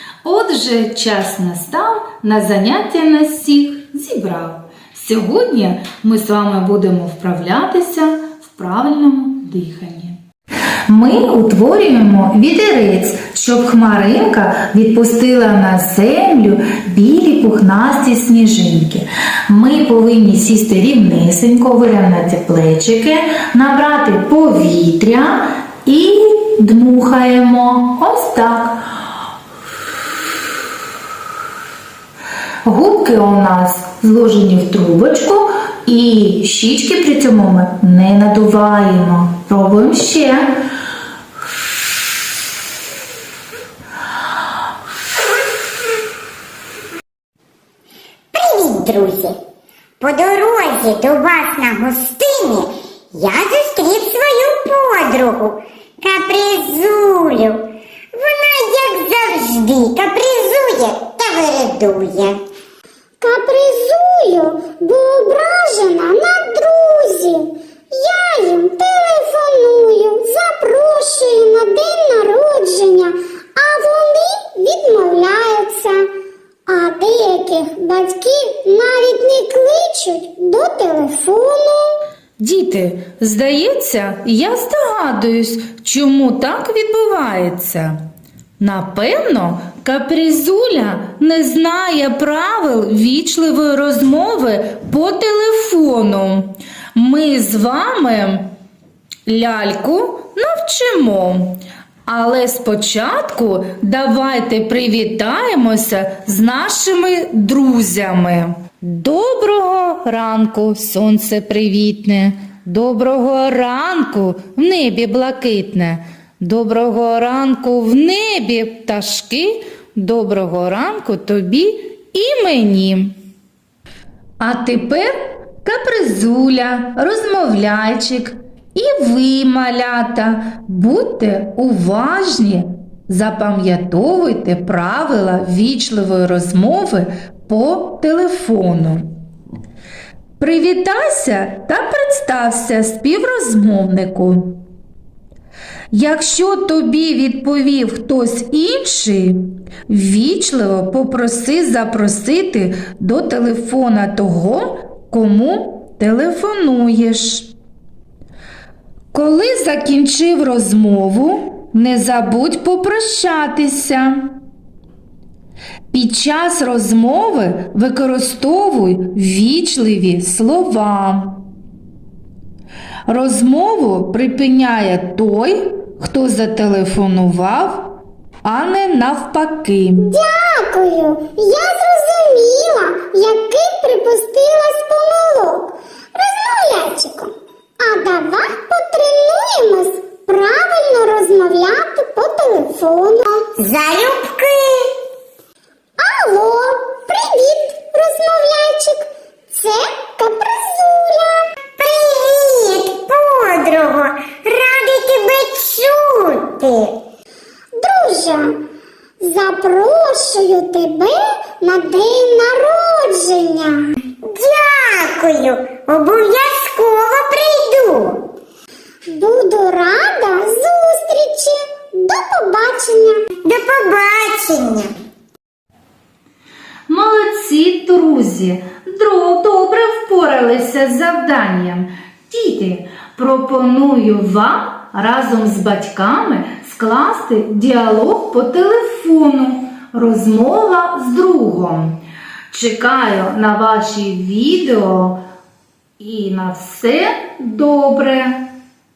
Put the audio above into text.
Отже, час настав на заняття нас всіх зібрав. Сьогодні ми з вами будемо вправлятися в правильному диханні. Ми утворюємо вітерець, щоб хмаринка відпустила на землю білі пухнасті сніжинки. Ми повинні сісти рівнесенько, вирівняти плечики, набрати повітря і дмухаємо. Ось так. Губки у нас зложені в трубочку і щічки при цьому ми не надуваємо. Пробуємо ще. Привіт, друзі! По дорозі до вас на гостині я зустрів свою подругу Капризулю. Вона, як завжди, капризує та виридує. Капризую, бо ображена на друзів. Я їм телефоную, запрошую на день народження, а вони відмовляються. А деяких батьків навіть не кличуть до телефону. Діти, здається, я здогадуюсь, чому так відбувається. Напевно, капризуля не знає правил вічливої розмови по телефону. Ми з вами ляльку навчимо. Але спочатку давайте привітаємося з нашими друзями. Доброго ранку, сонце привітне, доброго ранку в небі блакитне, доброго ранку в небі пташки, доброго ранку тобі і мені. А тепер капризуля, розмовляйчик і ви, малята, будьте уважні, запам'ятовуйте правила вічливої розмови по телефону. Привітайся та представся співрозмовнику. Якщо тобі відповів хтось інший, ввічливо попроси запросити до телефона того, кому телефонуєш. Коли закінчив розмову, не забудь попрощатися. Під час розмови використовуй вічливі слова. Розмову припиняє той, хто зателефонував, а не навпаки. Дякую, я зрозуміла, яких припустилась помилок. Залюбки! Алло, привіт, розмовлячик. Це капризуля. Привіт, подруго! Радий тебе чути! Друже, запрошую тебе на день народження. Дякую! Обов'язково прийду! Буду рада зустрічі. До побачення. До побачення! Молодці, друзі, добре впоралися з завданням. Діти, пропоную вам разом з батьками скласти діалог по телефону. Розмова з другом. Чекаю на ваші відео і на все добре.